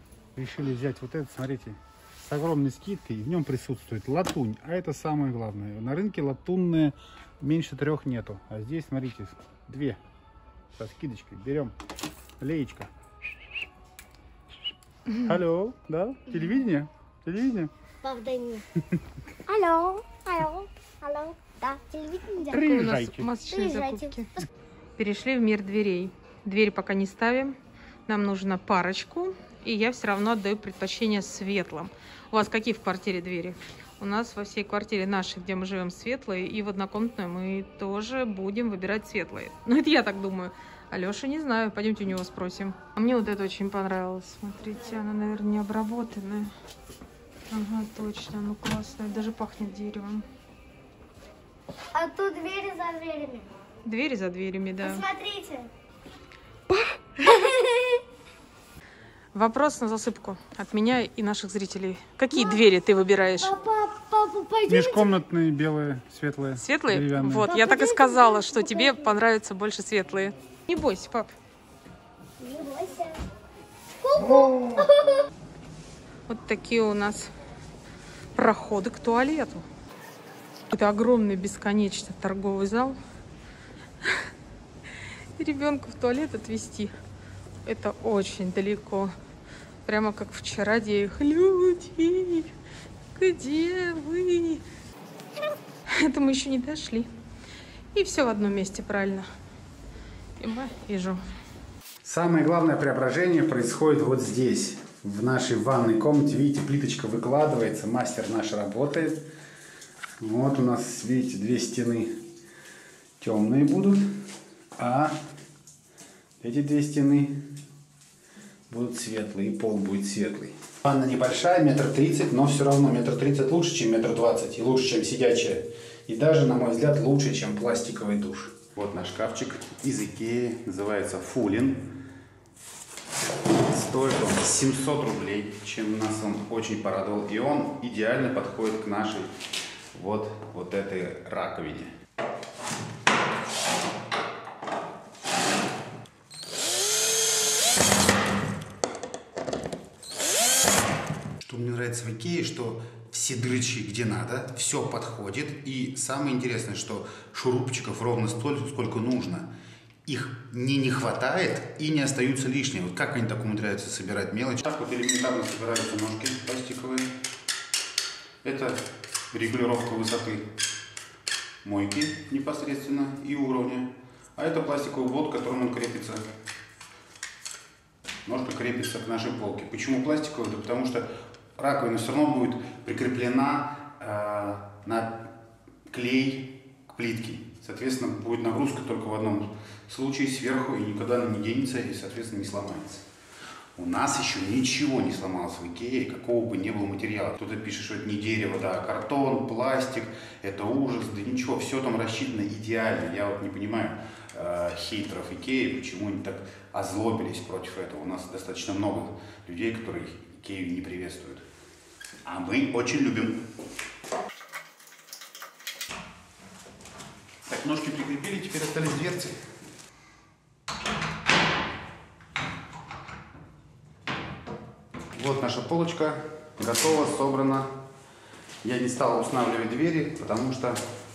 Решили взять вот этот, смотрите, с огромной скидкой. В нем присутствует латунь. А это самое главное. На рынке латунные меньше трех нету. А здесь, смотрите, две. Со скидочкой. Берем. Леечка. Алло, да? Телевидение? Телевидение? Правда нет. Алло, алло, алло. Да, телевидение. Какие у нас Приезжайте. масочные Приезжайте. закупки. Перешли в мир дверей. Дверь пока не ставим. Нам нужно парочку. И я все равно отдаю предпочтение светлым. У вас какие в квартире двери? У нас во всей квартире нашей, где мы живем, светлые. И в однокомнатной мы тоже будем выбирать светлые. Ну, это я так думаю. Алеша, не знаю. Пойдемте у него спросим. А мне вот это очень понравилось. Смотрите, она, наверное, не обработанная. Ага, точно. Ну, классная. Даже пахнет деревом. А тут двери за дверями. Двери за дверями, да. Посмотрите. Вопрос на засыпку от меня и наших зрителей. Какие двери ты выбираешь? Папа, папа, пойдем. Межкомнатные, белые, светлые. Светлые? деревянные. Вот, я так и сказала, что тебе понравятся больше светлые. Не бойся, пап. Не бойся. Вот такие у нас проходы к туалету. Это огромный бесконечный торговый зал. И ребенка в туалет отвезти. Это очень далеко. Прямо как вчера, их люди, где вы? Это мы еще не дошли. И все в одном месте, правильно. И мы вижу. Самое главное преображение происходит вот здесь, в нашей ванной комнате. Видите, плиточка выкладывается, мастер наш работает. Вот у нас, видите, две стены темные будут, а Эти две стены будут светлые, и пол будет светлый. Ванна небольшая, метр тридцать, но все равно метр тридцать лучше, чем метр двадцать, и лучше, чем сидячая. И даже, на мой взгляд, лучше, чем пластиковый душ. Вот наш шкафчик из Икеи, называется Фулин. Стоит он 700 рублей, чем нас он очень порадовал. И он идеально подходит к нашей вот, вот этой раковине. Что мне нравится в Икее, что все дрычи где надо, все подходит. И самое интересное, что шурупчиков ровно столько, сколько нужно. Их не не хватает и не остаются лишние. Вот как они так умудряются собирать мелочь? Так вот элементарно собираются ножки пластиковые. Это регулировка высоты мойки непосредственно и уровня. А это пластиковый болт, к которому он крепится ножка крепится к нашей полке. Почему пластиковая? Да потому что раковина все равно будет прикреплена э, на клей к плитке. Соответственно, будет нагрузка только в одном случае сверху и никогда она не денется и, соответственно, не сломается. У нас еще ничего не сломалось в Икее, какого бы ни было материала. Кто-то пишет, что это не дерево, да, а картон, пластик, это ужас, да ничего, все там рассчитано идеально. Я вот не понимаю э, хейтеров Икеи, почему они так озлобились против этого. У нас достаточно много людей, которые Икею не приветствуют. А мы очень любим. Ножки прикрепили, теперь остались дверцы. Вот наша полочка готова, собрана. Я не стал устанавливать двери, потому что